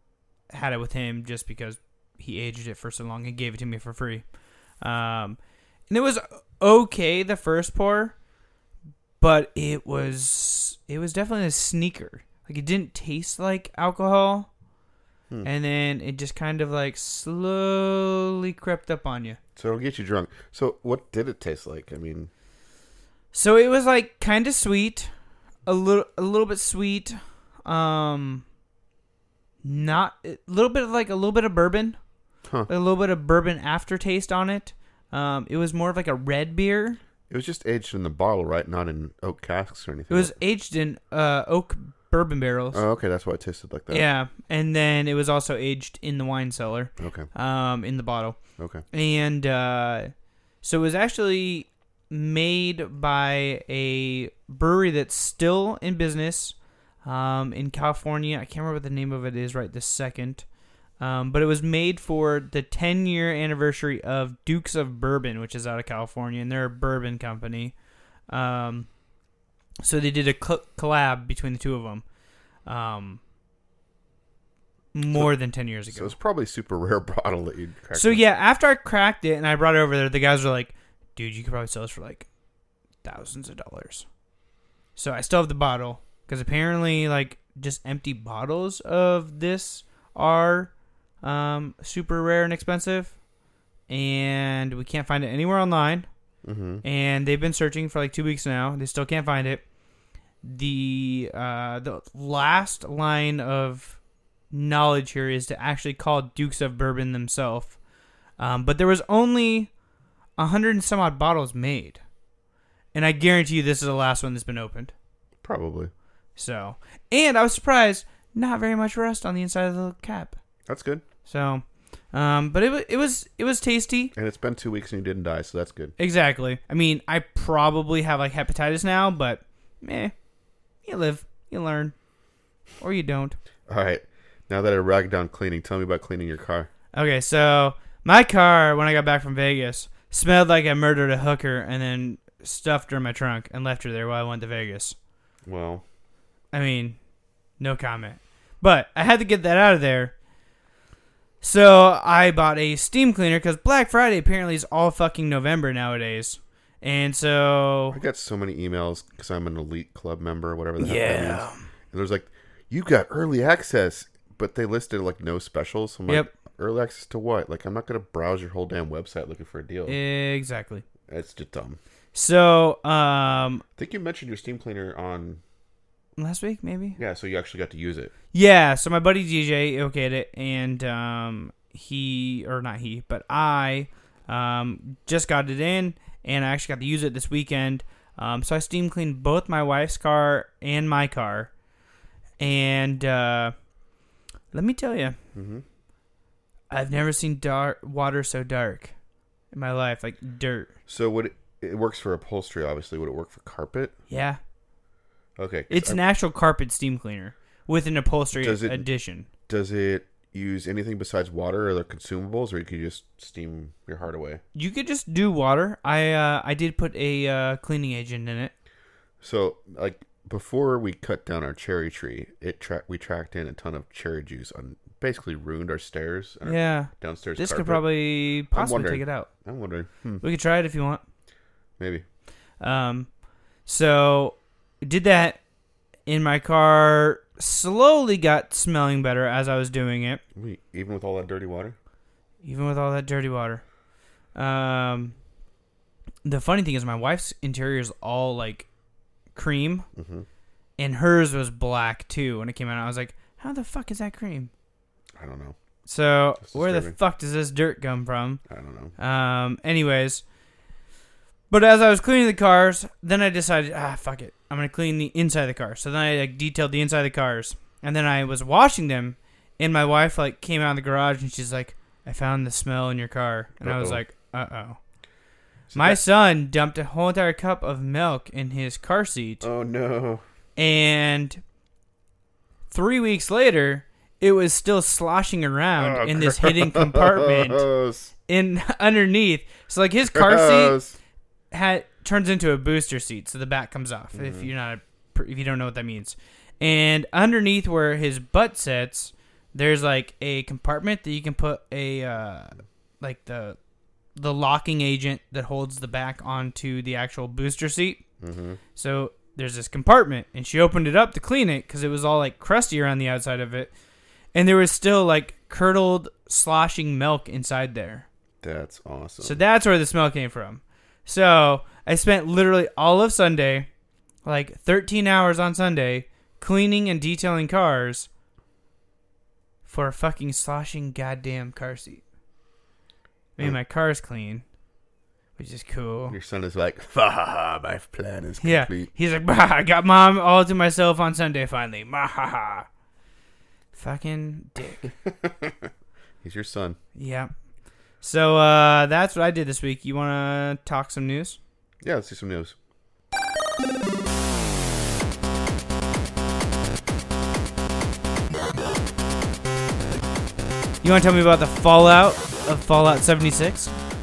had it with him just because he aged it for so long and gave it to me for free. Um, and it was okay the first pour, but it was it was definitely a sneaker. Like it didn't taste like alcohol, Hmm. and then it just kind of like slowly crept up on you. So it'll get you drunk. So what did it taste like? I mean, So it was like kind of sweet, a little a little bit sweet, um, not a little bit of like a little bit of bourbon, Huh. a little bit of bourbon aftertaste on it. Um, it was more of like a red beer. It was just aged in the bottle, right? Not in oak casks or It anything. was aged in uh, oak bourbon barrels. Oh, okay. That's why it tasted like that. yeah, and then it was also aged in the wine cellar, Okay. um, in the bottle, Okay. and uh, so it was actually made by a brewery that's still in business um, in California. I can't remember what the name of it is right this second. Um, but it was made for the 10 year anniversary of Dukes of Bourbon, which is out of California, and they're a bourbon company. Um, so they did a cl- collab between the two of them um, more than 10 years ago. So it's probably super rare bottle that you cracked. So open. yeah, after I cracked it and I brought it over there, the guys were like, "Dude, you could probably sell this for like thousands of dollars." So I still have the bottle because apparently, like, just empty bottles of this are um, super rare and expensive, and we can't find it anywhere online. Mm-hmm. And they've been searching for like two weeks now. They still can't find it. The uh, the last line of knowledge here is to actually call Dukes of Bourbon themselves. Um, but there was only a hundred and some odd bottles made, and I guarantee you this is the last one that's been opened. Probably. So, and I was surprised, not very much rust on the inside of the cap. That's good. So, um, but it was it was it was tasty. And it's been two weeks and you didn't die, so that's good. Exactly. I mean, I probably have like hepatitis now, but meh, you live, you learn, or you don't. All right. Now that I ragged down cleaning, tell me about cleaning your car. Okay, so my car when I got back from Vegas smelled like I murdered a hooker and then stuffed her in my trunk and left her there while I went to Vegas. Well, I mean, no comment. But I had to get that out of there. So I bought a steam cleaner because Black Friday apparently is all fucking November nowadays. And so I got so many emails because I'm an elite club member, or whatever the heck that Yeah. means. And there's like, you got early access, but they listed like no specials. So I'm like, Yep. early access to what? Like, I'm not gonna browse your whole damn website looking for a deal. exactly. That's just dumb. So um I think you mentioned your steam cleaner on last week maybe? yeah, so you actually got to use it. Yeah, so my buddy DJ okayed it, and um, he or not he, but I um, just got it in, and I actually got to use it this weekend. Um, so I steam cleaned both my wife's car and my car, and uh, let me tell you, Mm-hmm. I've never seen dark water so dark in my life, like dirt. So would it, it works for upholstery? Obviously, would it work for carpet? Yeah, Okay, 'cause it's I- an actual carpet steam cleaner with an upholstery Uh, Does it- addition. Does it use anything besides water? Are there consumables, or you could just steam your heart away? You could just do water. I uh, I did put a uh, cleaning agent in it. So, like before we cut down our cherry tree, it tra- we tracked in a ton of cherry juice and basically ruined our stairs and our Yeah, downstairs. this carpet. could probably possibly wondering. take it out. I'm wondering. Hmm, We could try it if you want. maybe. Um, so did that in my car. Slowly got smelling better as I was doing it, We, even with all that dirty water. even with all that dirty water. Um, the funny thing is, my wife's interior is all like cream, Mm-hmm. and hers was black too. When it came out, I was like, "How the fuck is that cream?" I don't know. So That's where the disturbing. fuck does this dirt come from? I don't know. Um, anyways, but as I was cleaning the cars, then I decided, ah, fuck it, I'm gonna clean the inside of the car. So then I like detailed the inside of the cars, and then I was washing them, and my wife like came out of the garage and she's like, I found the smell in your car, and I was Uh-oh. like, uh oh. So My that- son dumped a whole entire cup of milk in his car seat. oh no. And three weeks later, it was still sloshing Oh, around in this hidden compartment Gross. in underneath. So like his car seat Gross. had turns into a booster seat, so the back comes off. If you're not, if you don't know what that means, and underneath where his butt sits, there's like a compartment that you can put a uh, like the the locking agent that holds the back onto the actual booster seat. So there's this compartment, and she opened it up to clean it because it was all like crusty around the outside of it, and there was still like curdled, sloshing milk inside there. That's awesome. So that's where the smell came from. So I spent literally all of Sunday, like 13 hours on Sunday, cleaning and detailing cars for a fucking sloshing goddamn car seat. I mean, my car's clean, which is cool. Your son is like, ha ha ha, my plan is Yeah, complete. he's like, "Bah, I got mom all to myself on Sunday finally. Bah, ha, ha. Fucking dick. He's your son. yeah. So uh, that's what I did this week. You want to talk some news? Yeah, let's see some news. You want to tell me about the fallout of Fallout 76?